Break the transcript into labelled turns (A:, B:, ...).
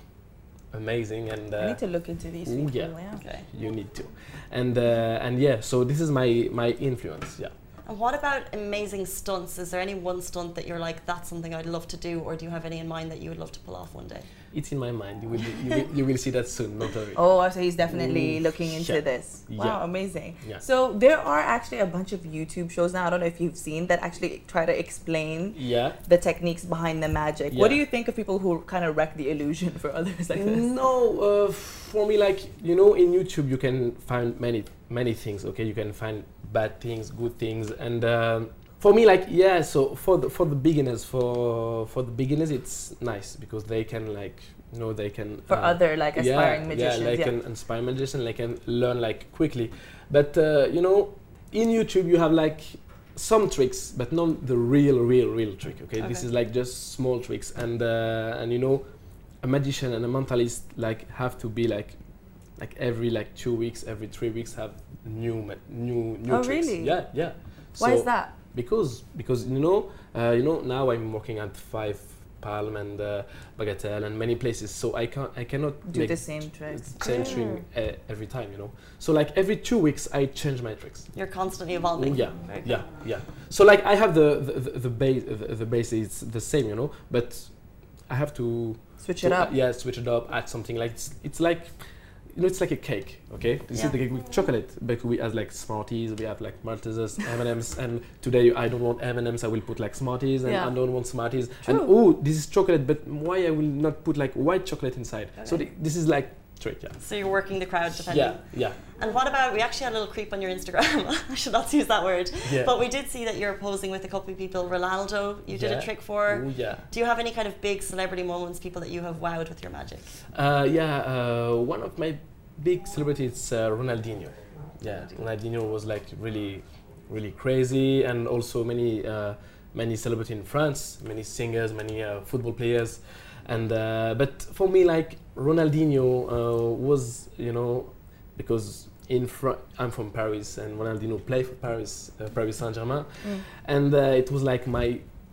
A: amazing, and
B: I
A: uh,
B: need to look into these
A: Ooh,
B: people.
A: yeah.
B: yeah.
C: Okay.
A: you need to, and uh, and yeah. So this is my my influence. Yeah.
C: And what about amazing stunts? Is there any one stunt that you're like, that's something I'd love to do, or do you have any in mind that you would love to pull off one day?
A: It's in my mind. You will, you will, you will see that soon. Not worry.
B: Oh, so he's definitely
A: Ooh,
B: looking into
A: shit.
B: this. Wow,
A: Yeah.
B: amazing.
A: Yeah.
B: So there are actually a bunch of YouTube shows now. I don't know if you've seen that actually try to explain
A: Yeah.
B: the techniques behind the magic. What do
A: Yeah.
B: you think of people who kind of wreck the illusion for others like
C: Mm.
B: this?
A: No, uh, for me, like you know, in YouTube you can find many many things. Okay, you can find bad things, good things, and um, for me, like yeah. So for the, for the beginners, for for the beginners, it's nice because they can like you know they can
B: For
A: uh,
B: other like aspiring magicians.
A: Yeah, like an inspiring magician, like can learn like quickly. But uh, you know, in YouTube you have like some tricks, but not the real, real, real trick. Okay, this
C: Okay.
A: is like just small tricks, and uh, and you know, a magician and a mentalist like have to be like like every like two weeks, every three weeks have new ma- new new
B: Oh,
A: tricks.
B: really?
A: Yeah, yeah.
B: Why is
A: So-
B: that?
A: because because you know uh, you know now I'm working at Five Palm and uh, Bagatelle and many places, so I can't I cannot
B: Do
A: make
B: the same tricks. Ah.
A: same thing uh, every time, you know. So like every two weeks I change my tricks.
C: You're constantly
A: Oh,
C: evolving.
A: yeah,
C: Very good.
A: yeah, yeah. So like I have the the, the, the base the, the base is the same, you know, but I have to
B: Switch
A: to,
B: it
A: uh,
B: up.
A: yeah, switch it up, add something like it's, it's like you know, it's like a cake. Okay, this
C: Yeah.
A: is the cake with chocolate, but we have like Smarties, we have like Maltesers, M and M's, and today I don't want M and M's, I will put like Smarties, and
B: Yeah.
A: I don't want Smarties, and
B: True.
A: oh, this is chocolate, but why I will not put like white chocolate inside? So
C: Okay.
A: th- this is like trick, yeah.
C: So you're working the crowd, depending.
A: Yeah, yeah,
C: And what about we actually had a little creep on your Instagram? I should not use that word.
A: yeah.
C: But we did see that you're posing with a couple of people. Ronaldo, you did
A: Yeah.
C: a trick for.
A: Ooh, yeah.
C: Do you have any kind of big celebrity moments, people that you have wowed with your magic?
A: Uh, yeah, uh, one of my big celebrities, uh, Ronaldinho. Yeah, Ronaldinho was like really, really crazy, and also many, uh, many celebrity in France, many singers, many uh, football players, and uh, but for me, like Ronaldinho uh, was, you know, because in Fr- I'm from Paris, and Ronaldinho played for Paris, uh, Paris Saint Germain,
B: Mm.
A: and uh, it was like my,